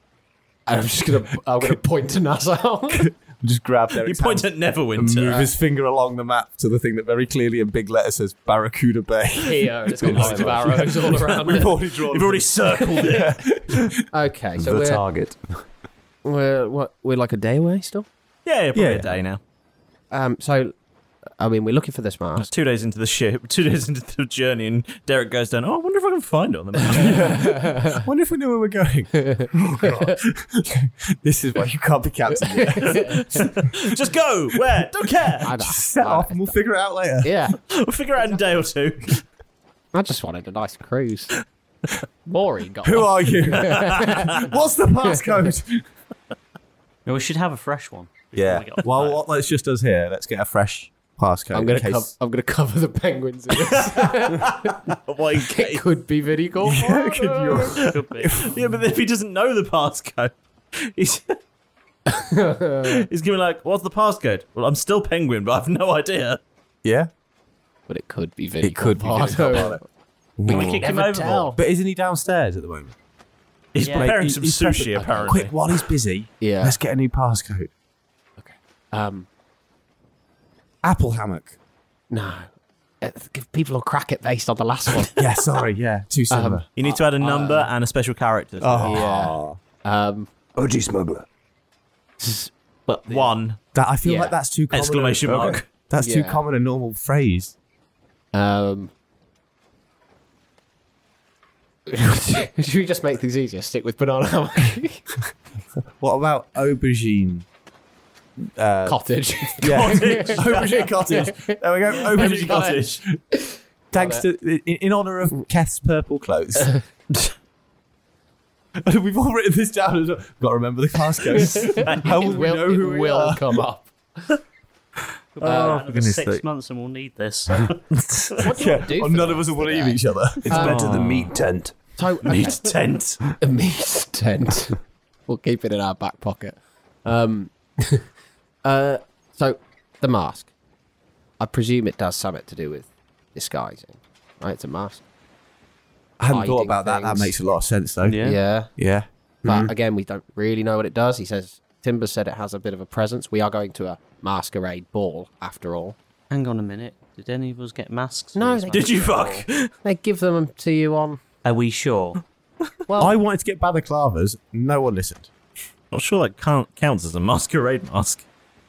I'm just gonna. I'm gonna point to Nassau. Just grab You Derek's point hand at Neverwinter. and move his finger along the map to the thing that very clearly in big letters says Barracuda Bay. Here, and it's got lots of arrows all around We've it. already drawn. You've already circled it. Okay, so the we're, target. we're what we're like a day away still. Yeah, you're probably Yeah. a day now. Um, so I mean, we're looking for this map. Two days into the ship, two days into the journey, and Derek goes down. Oh, I wonder if I can find it on the map. wonder if we know where we're going. Oh, God. this is why you can't be captain. yet. Just go. Where? Don't care. I, Just set off and we'll figure it out later. yeah, We'll figure it out in a day or two. I just wanted a nice cruise. Maureen got Who one. are you? What's the passcode? No, we should have a fresh one. Yeah. Well, what, that's just us here. Let's get a fresh passcode. I'm gonna in case- cov- I'm gonna cover the penguins. In this. Why, Kate? it could be video call. Could be. yeah, but if he doesn't know the passcode, he's he's gonna be like, "What's the passcode?" Well, I'm still Penguin, but I've no idea. Yeah. but it could be video. It could be video We We can kick him never overboard. tell. But isn't he downstairs at the moment? He's Yeah. preparing Mate, some he's sushi, prepping- apparently. Quick, while he's busy, Yeah. let's get a new passcode. Um, Apple hammock. no, Uh, give people a crack at based on the last one. Yeah, sorry. Yeah, too similar. You need to add a number and a special character. oh, Um, yeah. Um, OG smuggler. but One that I feel Yeah. like that's too common. exclamation mark. That's too Yeah. common a normal phrase. Um, should we just make things easier? Stick with banana hammock. What about aubergine? cottage. Yeah. aubergine cottage. There we go. Aubergine Aubergine cottage. Thanks to in, in honor of Keth's purple clothes. We've all written this down as well. Got to remember the passcode. How will It we will, know who it we will are? come up. Uh, Could be another goodness six sake. months, and we'll need this. Yeah, do or for Oh, none the of us will rest of the believe day? each other. It's better than meat tent. So, okay. tent. a meat tent. we'll keep it in our back pocket. Um, uh, so the mask. I presume it does something to do with disguising, right? It's a mask. I hadn't thought Hiding about that. That things. makes a lot of sense, though. Yeah. Yeah. But Mm-hmm. again, we don't really know what it does. He says Timber said it has a bit of a presence. We are going to a masquerade ball after all. Hang on a minute. Did any of us get masks? for No, this they one? Did you fuck? They give them to you on. Are we sure? Well, I wanted to get balaclavas. No one listened. Not sure that count, counts as a masquerade mask.